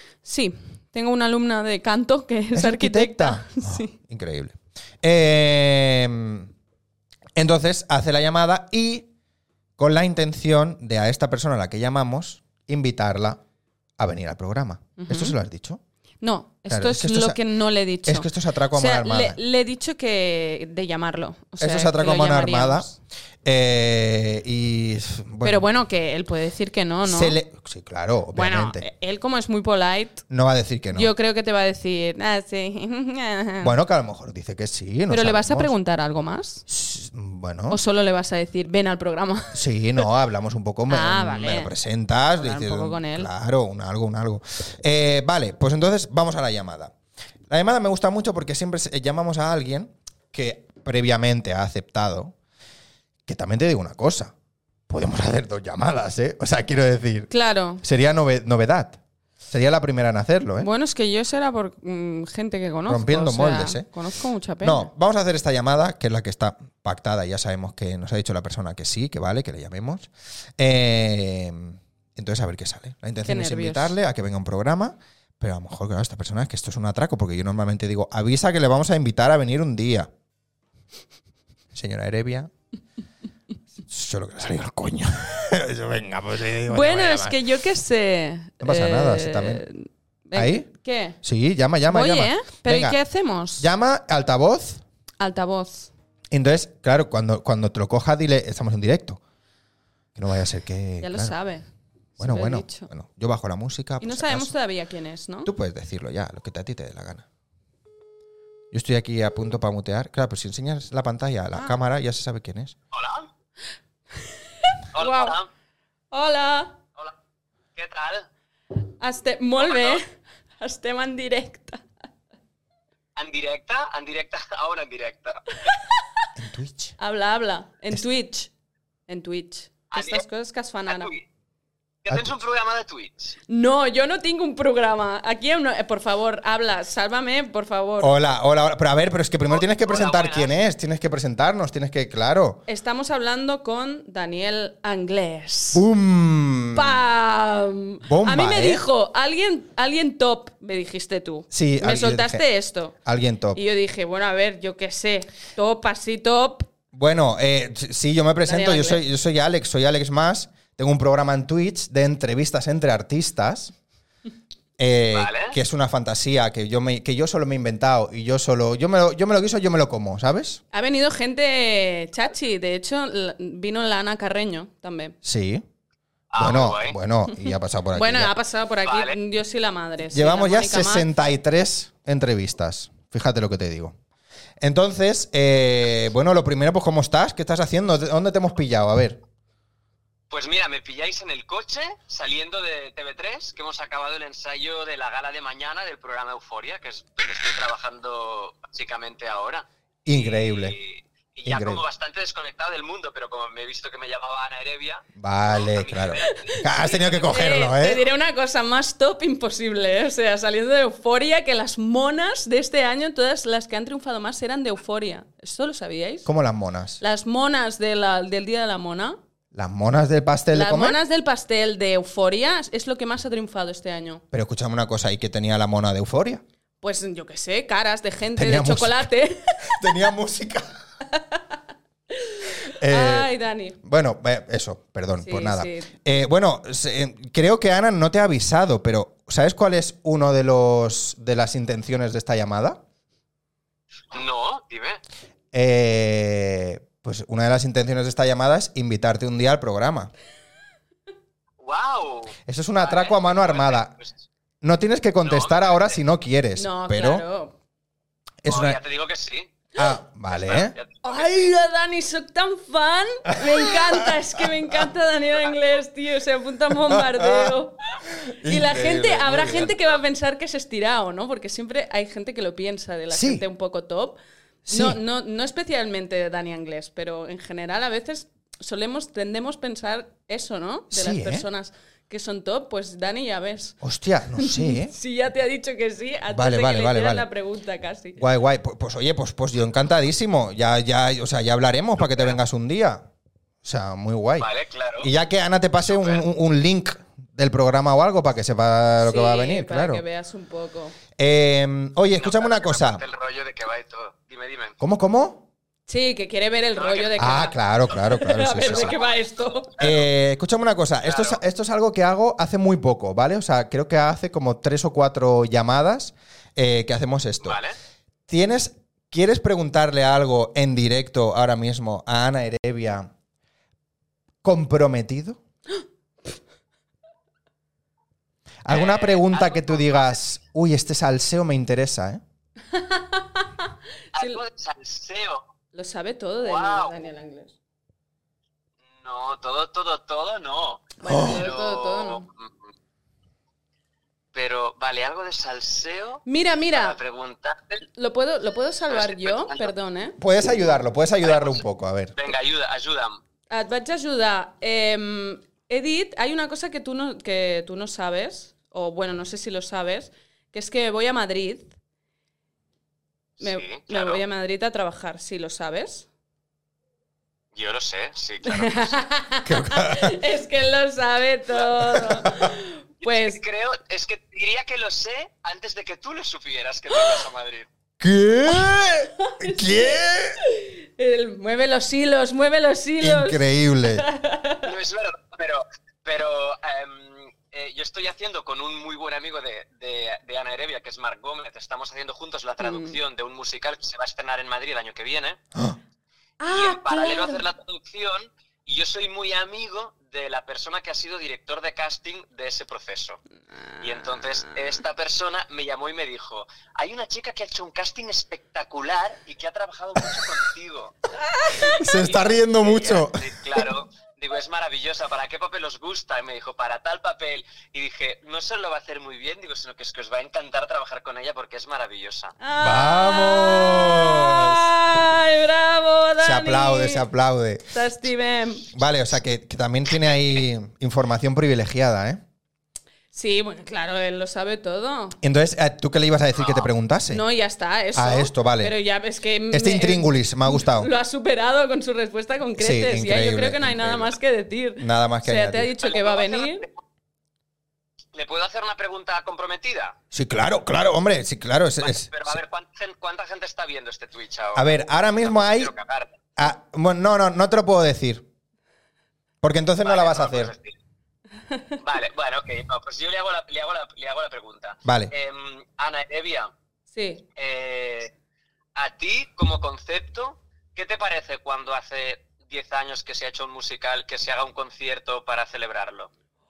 Sí, tengo una alumna de canto que es, arquitecta. Ah, Sí. Increíble. Eh, entonces hace la llamada y con la intención de a esta persona a la que llamamos invitarla a venir al programa. ¿Esto se lo has dicho? No, esto Claro, es, es que esto lo es a- que no le he dicho. Es que esto es atraco a O sea, mano le, armada. le he dicho que de llamarlo. O sea, esto es que atraco a lo mano llamaríamos. armada. Eh, y. Bueno, Pero bueno, que él puede decir que no, ¿no? se le- sí, claro, bueno, obviamente. él como es muy polite, no va a decir que no. yo creo que te va a decir, ah, sí. bueno, que a lo mejor dice que sí. no Pero le vas a sabemos. preguntar algo más. S- Bueno. ¿O solo le vas a decir, ven al programa? Sí, no, hablamos un poco, me, Ah, me vale. lo presentas, Hablar un dices, poco con él. Claro, un algo, un algo. Eh, vale, pues entonces vamos a la llamada. La llamada me gusta mucho porque siempre se- eh, llamamos a alguien que previamente ha aceptado. Que también te digo una cosa, podemos hacer dos llamadas, ¿eh? O sea, quiero decir, Claro. sería nove- novedad. Sería la primera en hacerlo, ¿eh? Bueno, es que yo será por mm, gente que conozco. Rompiendo o sea, moldes, ¿eh? Conozco mucha pena. No, vamos a hacer esta llamada, que es la que está pactada. Ya sabemos que nos ha dicho la persona que sí, que vale, que le llamemos. Eh, entonces, a ver qué sale. La intención Qué es nervios. invitarle a que venga a un programa, pero a lo mejor, claro, esta persona es que esto es un atraco, porque yo normalmente digo, avisa que le vamos a invitar a venir un día. Señora Erevia. Solo que le ha salido el coño. Eso, venga, pues sí, bueno, Bueno, voy a es llamar. que yo qué sé. No pasa nada, sí, también. venga, ¿Ahí? ¿Qué? Sí, llama, llama, Oye, llama. ¿eh? ¿Pero Venga, y qué hacemos? Llama, altavoz. Altavoz. Entonces, claro, cuando, cuando te lo coja, dile, estamos en directo. Que no vaya a ser que. Ya lo Eh, claro. sabe. Bueno, Se lo he bueno, dicho. bueno. Yo bajo la música. Y por no si sabemos acaso. todavía quién es, ¿no? Tú puedes decirlo ya, lo que te- a ti te dé la gana. Yo estoy aquí a punto para mutear. Claro, pero si enseñas la pantalla a la Ah. cámara, ya se sabe quién es. Hola. Hola. Guau. hola, Hola. Hola. ¿Qué tal? Este, molt Ah, bé. Estem en directe. En directe? En directe? A on en directe? En Twitch. Habla, habla. En Es- Twitch. En Twitch. Ah, Aquestes eh? coses que es fan A ara. Twitch. Que A tens un programa de Twitch. No, yo no tengo un programa. Aquí, em- eh, por favor, habla. Sálvame, por favor. Hola, hola, hola. Pero a ver, pero es que primero Hola, tienes que hola, presentar buenas. quién es. Tienes que presentarnos, tienes que, claro. Estamos hablando con Daniel Anglés. ¡Bum! ¡Pam! Bomba, a mí me ¿eh? dijo, alguien, alguien top, me dijiste tú. Sí, Me alguien- soltaste dije- esto. Alguien top. Y yo dije, bueno, a ver, yo qué sé, top, así top. Bueno, eh, sí, yo me presento, Daniel yo Anglés. soy, yo soy Alex, soy Alex Más, tengo un programa en Twitch de entrevistas entre artistas, eh, Vale. que es una fantasía que yo, me, que yo solo me he inventado y yo solo, yo me, lo, yo me lo guiso, yo me lo como, ¿sabes? Ha venido gente chachi, de hecho l- vino la Ana Carreño también. Sí. Ah, bueno, guai. bueno, y ha pasado por aquí. bueno, ya. ha pasado por aquí, Vale. yo soy la madre. sí, Llevamos la ya Mónica Mar. 63 entrevistas, fíjate lo que te digo. Entonces, eh, bueno, lo primero, pues ¿cómo estás? ¿Qué estás haciendo? ¿Dónde te hemos pillado? A ver. Pues mira, me pilláis en el coche saliendo de TV3, que hemos acabado el ensayo de la gala de mañana del programa Euforia, que es donde estoy trabajando básicamente ahora. Increíble. Y, y ya Increíble. como bastante desconectado del mundo, pero como me he visto que me llamaba Ana Erevia, Vale, claro. Has tenido que cogerlo, Eh, ¿eh? Te diré una cosa, más top imposible. ¿eh? O sea, saliendo de Euforia, que las monas de este año, todas las que han triunfado más eran de Euforia. ¿Esto lo sabíais? ¿Cómo las monas? Las monas de la- del Día de la Mona. ¿Las monas del pastel de Las comer? monas del pastel de Euforia es lo que más ha triunfado este año. Pero escúchame una cosa, ¿y qué tenía la mona de euforia? pues yo qué sé, caras de gente, Tenía de música. chocolate. Tenía música. Eh, Ay, Dani. Bueno, eh, eso, perdón, Sí, pues nada. sí. Eh, bueno, se- eh, creo que Ana no te ha avisado, pero ¿sabes cuál es uno de los de las intenciones de esta llamada? No, dime. Eh, pues una de las intenciones de esta llamada es invitarte un día al programa. ¡Wow! Eso es un atraco a mano Pues armada. No tienes que contestar No, ahora si no quieres, No, pero claro. es Oh, ya una... te digo que sí. Ah, vale, ¿eh? Ya te- Ay, la Dani, soy tan fan. Me encanta, es que me encanta Daniela Inglés, tío. Se apunta a un bombardeo. Y la Increíble, gente, muy habrá bien. gente que va a pensar que es estirado, ¿no? Porque siempre hay gente que lo piensa de la Sí. gente un poco top. Sí. No, no, no especialmente de Dani Inglés, pero en general a veces solemos, tendemos a pensar eso, ¿no? De Sí, las ¿eh? personas que son top, pues Dani ya ves. Hostia, no sé, ¿eh? Si ya te ha dicho que sí, antes Vale, de vale, que le vale, hicieras vale. la pregunta casi. Guay, guay. Pues, pues, oye, pues, pues yo encantadísimo. Ya, ya, o sea, ya hablaremos para que te vengas un día. O sea, muy guay. Vale, claro. Y ya que Ana te pase un, un- un link del programa o algo para que sepa lo que Sí, va a venir, para claro. que veas un poco. Eh, oye, escúchame No, una claro, que cosa. me parte El rollo de que va y todo. Dime, dime. ¿Cómo, cómo? Sí, que quiere ver el No, rollo que- de que Ah, va. claro, claro, claro. a sí, ver sí, de sí. qué va esto. Eh, escúchame una cosa, esto, es, Claro. esto es algo que hago hace muy poco, ¿vale? O sea, creo que hace como tres o cuatro llamadas eh, que hacemos esto. Vale. ¿Tienes, ¿Quieres preguntarle algo en directo ahora mismo a Ana Erevia comprometido? ¿Alguna Eh, pregunta algo que tú digas, uy, este salseo me interesa, eh? Sí, Algo de salseo. Lo sabe todo de Guau. Daniel Anglés. No, todo, todo, todo no. Bueno, Oh. todo, todo, todo no. Pero, vale, algo de salseo. Mira, Para mira, preguntarte. lo puedo, lo puedo salvar Pero sí, yo, pues, perdón, eh? Puedes ayudarlo, puedes ayudarlo un poco, a ver. Venga, ayuda, ayuda. Et vaig ajudar. Eh, Edith, hay una cosa que tú, no, que tú no sabes, o bueno, no sé si lo sabes, que es que voy a Madrid. Me, Sí, me claro. voy a Madrid a trabajar, si lo sabes. Yo lo sé, sí, claro. es que lo sabe todo. Pues Creo, es que diría que lo sé antes de que tú lo supieras que te ibas a Madrid. ¿Qué? ¿Qué? el- mueve los hilos, mueve los hilos. Increíble. No es verdad, pero, pero em, eh, yo estoy haciendo con un muy buen amigo de, de- de Ana Erevia, que es Marc Gómez, estamos haciendo juntos Mm. la traducción de un musical que se va a estrenar en Madrid el año que viene. y Ah, en paralelo claro. a hacer la traducción, y yo soy muy amigo de la persona que ha sido director de casting de ese proceso. Y entonces Ah. esta persona me llamó y me dijo, hay una chica que ha hecho un casting espectacular y que ha trabajado mucho contigo. Se está riendo mucho. eh, Sí, claro. Digo, es maravillosa, ¿para qué papel os gusta? Y me dijo, para tal papel. Y dije, no solo lo va a hacer muy bien, digo, sino que es que os va a encantar trabajar con ella porque es maravillosa. ¡Vamos! Ah. ¡Ay, bravo, Dani! Se aplaude, se aplaude. T'estimem. Vale, o sea que, que también tiene ahí información privilegiada, ¿eh? Sí, bueno, claro, él lo sabe todo. Entonces, eh, ¿tú qué le ibas a decir que te preguntase? No, ya está, eso. Ah, esto, vale. Pero ya ves que... este me- intríngulis me ha gustado. Lo ha superado con su respuesta con creces. ya yo increíble, creo que no hay nada increíble. más que decir. Nada más que O sea, te ha añadir. dicho que va a ¿Le puedo hacer venir. una- ¿Le puedo hacer una pregunta comprometida? Sí, claro, claro, hombre, Pues, sí, claro. es- Vale, es- pero a ver, ¿cuánta, gen- cuánta gente está viendo este Twitch ahora? a ver, ahora mismo hay. Quiero cagar. ah, bueno, no, no, no te lo puedo decir. Porque entonces no Vale, pues la vas a lo puedes hacer. decir. Vale, bueno, ok. no, pues yo le hago la, le hago la- le hago la pregunta. Vale. Em, Ana Evia, Sí. eh, a ti como concepto, ¿qué te parece cuando hace 10 años que se ha hecho un musical, que se haga un concierto para celebrarlo?